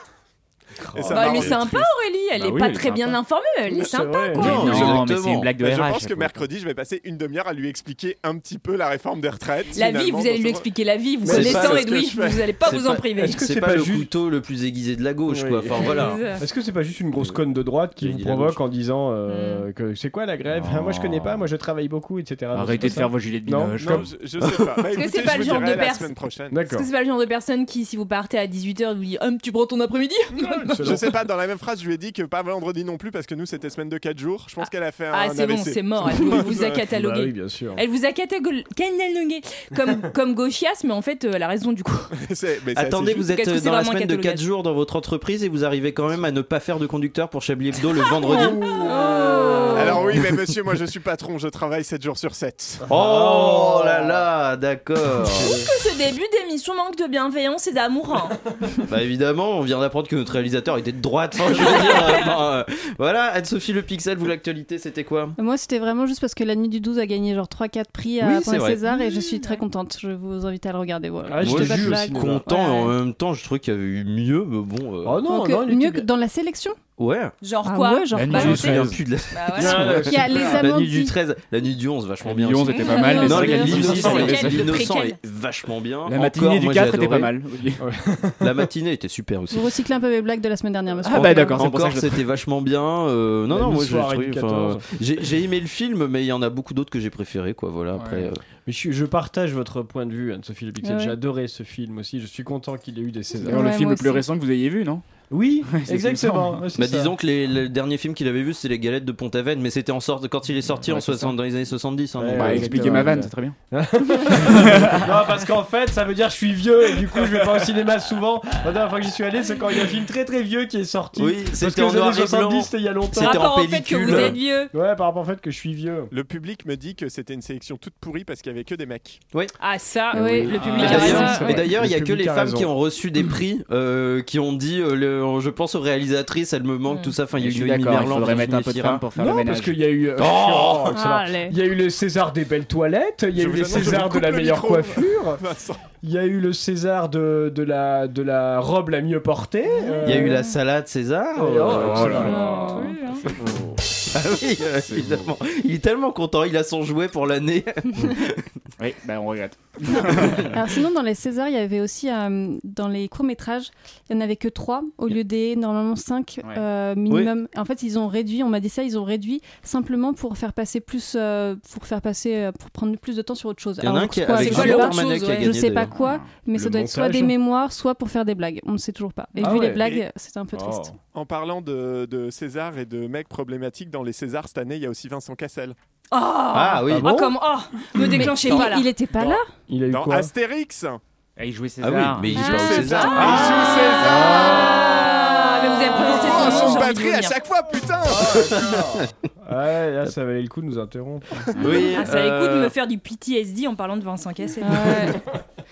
Et ça Bah, elle m'a est rendu sympa, Aurélie. Elle Bah est oui, pas elle est très bien sympa. informée, mais elle est C'est sympa, vrai. quoi. Non, Non, exactement. mais c'est une blague de Mais RH. je pense que mercredi, je vais passer une demi-heure à lui expliquer un petit peu la réforme des retraites. La vie, finalement, vous allez dans lui son- expliquer la vie, vous Mais c'est pas connaissant ce que je Edoui, fais. vous n'allez pas C'est vous pas- en priver. Est-ce que c'est c'est pas, pas le juste- couteau le plus aiguisé de la gauche, Oui. quoi. Enfin, voilà. Est-ce que c'est pas juste une grosse conne de droite qui Il vous dit la provoque en disant euh, que c'est quoi la grève Moi je connais pas, moi je travaille beaucoup, etc. Donc, Arrêtez de c'est pas faire vos gilets de Non, binoche. Non, je, je sais pas. Bah, que écoutez, c'est pas je le vous genre de dirai la pers- semaine prochaine. ça. Est-ce D'accord. que c'est pas le genre de personne qui, si vous partez à 18h, vous dit Hum, tu prends ton après-midi Je sais pas, dans la même phrase, je lui ai dit que pas vendredi non plus parce que nous c'était semaine de 4 jours. Je pense qu'elle a fait un. Ah, c'est bon, AVC. c'est mort. Elle vous, elle vous a catalogué. Bah oui, bien sûr. Elle vous a catalogué catalogué comme, comme gauchias, mais en fait, euh, elle a raison du coup. C'est- mais c'est Attendez, assez vous juste. Qu'est-ce que êtes c'est dans la vraiment un semaine de 4 catalogage jours dans votre entreprise et vous arrivez quand même à ne pas faire de conducteur pour Chablis Hebdo le vendredi. Alors oui, mais monsieur, moi je suis patron, je travaille 7 jours sur 7. Oh là là, d'accord. que ce début d'émission manque de bienveillance et d'amour. hein. bah évidemment, on vient d'apprendre que notre réalisateur était de droite. Enfin, je veux dire, euh, enfin, euh, voilà, Anne-Sophie Le Pixel, vous l'actualité, c'était quoi Moi, c'était vraiment juste parce que la nuit du 12 a gagné genre 3-4 prix à Oui, Point c'est vrai. Ah, César et je suis très contente. Je vous invite à le regarder. Ah, Voilà. Ah, Moi, J'étais je pas suis blague. content et en Ouais. même temps, je trouvais qu'il y avait eu mieux, mais bon. euh, Oh non, Donc, non, euh, il était mieux que bien. dans la sélection Oh. Ouais. Genre Ah quoi ouais, genre La nuit, bah, je me le souviens 13. plus de la. Bah voilà. Il y a les la nuit du amandis. 13, la nuit du 11, vachement La bien. nuit du 11 aussi. était pas mal, mais Non, c'est vrai que mais la nuit du l'innocent 11 était est- préquelle. l'innocent est vachement bien. La matinée Encore, du moi, 4 j'ai était pas adoré. mal. Oui. La matinée était super aussi. Vous recyclez un peu mes blagues de la semaine dernière, monsieur. Ah bah d'accord, c'est pour ça Encore, que je- c'était vachement bien. euh, non, La non, moi j'ai soirée du trouvé, enfin, 14. j'ai j'ai aimé le film, mais il y en a beaucoup d'autres que j'ai préféré, quoi. Voilà. Après, Ouais. euh, Mais je, suis- je partage votre point de vue, Anne-Sophie Le Pixel. Ouais. J'ai adoré ce film aussi. Je suis content qu'il ait eu des Césars. D'ailleurs, le Ouais, film moi le plus aussi. récent que vous ayez vu, non Oui, Ouais, c'est exactement. ça. Ouais, c'est bah, ça. disons que les- le dernier film qu'il avait vu, c'était Les Galettes de Pont-Aven, mais c'était en sorte quand il est sorti Ouais, en c'est 60, dans les années 70. hein, Ouais, donc, Bah, euh, expliquez ma vanne, c'est très bien. non, parce qu'en fait, ça veut dire que je suis vieux et du coup, je vais pas au cinéma souvent. La dernière fois que j'y suis allé, c'est quand il y a un film très très vieux qui est sorti. Oui, parce c'était que en les années noir et 70, blanc. c'était il y a longtemps. C'était Par rapport en au fait que vous pellicule. êtes vieux. Ouais, par rapport au fait que je suis vieux. Le public me dit que c'était une sélection toute pourrie parce qu'il y avait que des mecs. Ah ça, Oui. le public Et a d'ailleurs- raison. Et d'ailleurs, il n'y a Le que les public a femmes raison. qui ont reçu des prix, euh, qui ont dit, euh, le- je pense aux réalisatrices, elles me manquent, tout ça. Enfin, il y Je a suis eu d'accord, il Merland, faudrait mettre Virginie un peu de Fira. femme pour faire le non, ménage. parce qu'il y a eu. euh, Oh Ah, excellent. Allez. il y a eu le César des belles toilettes, il y a Je eu vous le annonce, je César vous de la coupe le meilleure micro. coiffure, Vincent. il y a eu le César de, de, la, de la robe la mieux portée. euh, Il y a eu la salade César. Oh, euh, excellent. Oui, hein. Ah oui, euh, évidemment. Il est tellement content, il a son jouet pour l'année. Oui, bah on regrette. Alors sinon, dans les Césars, il y avait aussi, euh, dans les courts-métrages, il n'y en avait que trois au lieu des normalement cinq Ouais. euh, minimum. En fait, ils ont réduit, on m'a dit ça, ils ont réduit simplement pour faire passer plus, euh, pour faire passer, euh, pour prendre plus de temps sur autre chose. Il y en a Alors, un qui pourquoi, avec je sais Gilles pas. Darmanin qui a ouais. gagné. Je sais pas d'ailleurs. Ah. quoi, mais Le ça doit être soit montage. des mémoires, soit pour faire des blagues. On ne sait toujours pas. Et Ah vu ouais. les blagues, Et- c'est un Oh. peu triste. En parlant de, de César et de mecs problématiques, dans les Césars cette année, il y a aussi Vincent Cassel. Oh, Ah oui. Ah bon Ah, comme oh, me déclenchez Il- pas là. Il était pas Dans- là Il a eu Dans quoi Astérix Ah, il jouait Ah César. oui, mais il joue Ah. pas au César. Ah, il joue Ah, mais vous avez prononcé César son nom, Oh, son j'ai envie de batterie à vomir. chaque fois, putain Ouais, Ah, là, ça valait le coup de nous interrompre. Oui, Ah, ça euh, écoute me faire du PTSD en parlant de Vincent Cassel.